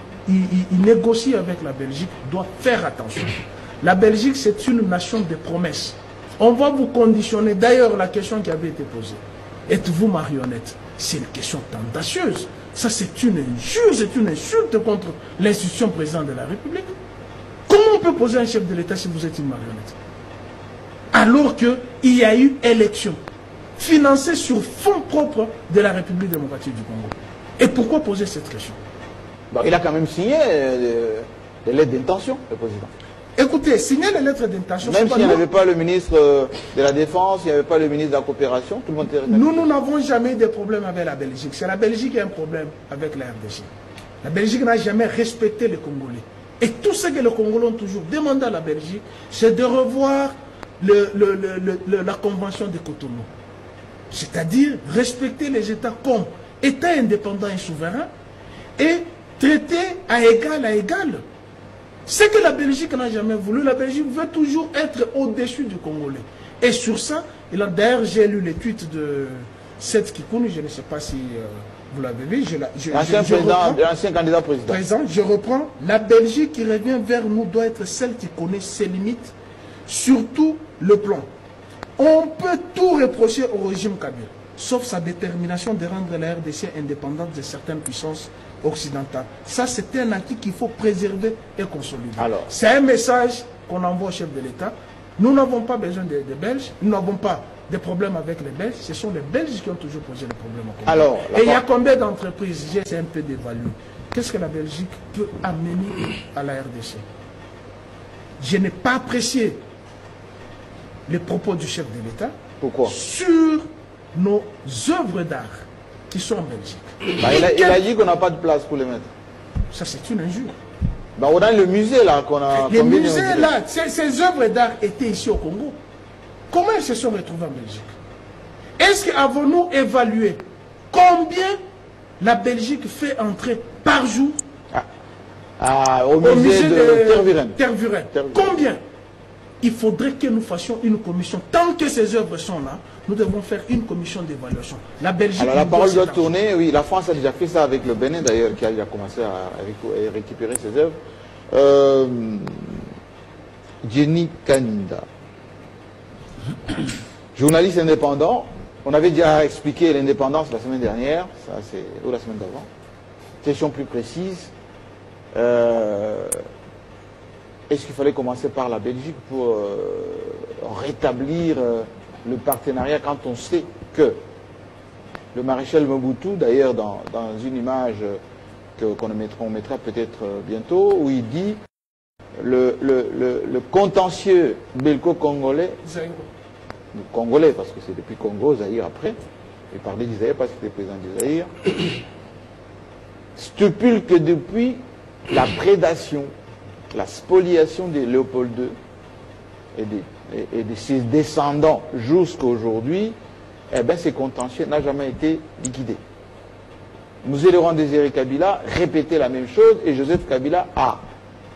il, négocie avec la Belgique, doit faire attention. La Belgique, c'est une nation de promesses. On va vous conditionner. D'ailleurs, la question qui avait été posée, êtes-vous marionnette? C'est une question tendacieuse. Ça, c'est une injure, c'est une insulte contre l'institution présidente de la République. Comment on peut poser un chef de l'État si vous êtes une marionnette? Alors qu'il y a eu élection, financée sur fonds propres de la République démocratique du Congo. Et pourquoi poser cette question? Il a quand même signé euh, des lettres d'intention, le président. Écoutez, signer les lettres d'intention. Même s'il n'y avait pas le ministre euh, de la Défense, il n'y avait pas le ministre de la Coopération, tout le monde était Nous, nous n'avons jamais eu de problème avec la Belgique. C'est la Belgique qui a un problème avec la RDC. La Belgique n'a jamais respecté les Congolais. Et tout ce que les Congolais ont toujours demandé à la Belgique, c'est de revoir la convention de Cotonou. C'est-à-dire respecter les États comme États indépendants et souverains et traiter à égal à égal. Ce que la Belgique n'a jamais voulu, la Belgique veut toujours être au-dessus du Congolais. Et sur ça, d'ailleurs, j'ai lu les tweets de Seth Kikouni, je ne sais pas si euh, vous l'avez vu. L'ancien candidat président. Présent, je reprends. La Belgique qui revient vers nous doit être celle qui connaît ses limites, surtout le plan. On peut tout reprocher au régime Kabila, sauf sa détermination de rendre la RDC indépendante de certaines puissances occidentale. Ça, c'est un acquis qu'il faut préserver et consolider. C'est un message qu'on envoie au chef de l'État. Nous n'avons pas besoin des, Belges, nous n'avons pas de problèmes avec les Belges, ce sont les Belges qui ont toujours posé les problèmes. Alors, et il y a combien d'entreprises, j'ai un peu dévalué, qu'est-ce que la Belgique peut amener à la RDC Je n'ai pas apprécié les propos du chef de l'État sur nos œuvres d'art qui sont en Belgique. Bah, il, a, dit qu'on n'a pas de place pour les mettre. Ça, c'est une injure. Bah, on a le musée là qu'on a. Les musées là, ces, œuvres d'art étaient ici au Congo. Comment elles se sont retrouvées en Belgique? Est-ce qu'avons-nous évalué combien la Belgique fait entrer par jour ah. Ah, au, musée de, Tervuren Combien? Il faudrait que nous fassions une commission. Tant que ces œuvres sont là, nous devons faire une commission d'évaluation. La Belgique... Alors la parole doit tourner, oui, la France a déjà fait ça avec le Bénin d'ailleurs, qui a déjà commencé à, récupérer ses œuvres. Euh, Jenny Kaninda, journaliste indépendant, on avait déjà expliqué l'indépendance la semaine dernière, ça c'est ou la semaine d'avant. Question plus précise. Euh, est-ce qu'il fallait commencer par la Belgique pour euh, rétablir euh, le partenariat quand on sait que le maréchal Mobutu, d'ailleurs dans, une image qu'on mettra, peut-être euh, bientôt, où il dit le, le, contentieux belco-congolais, congolais parce que c'est depuis Congo, Zahir après, il parlait d'Isaïr parce qu'il était président d'Isaïr, stipule que depuis la prédation la spoliation de Léopold II et de, ses descendants jusqu'à aujourd'hui, eh bien, ces contentieux n'a jamais été liquidé. Nous aiderons Désiré Kabila répéter la même chose et Joseph Kabila a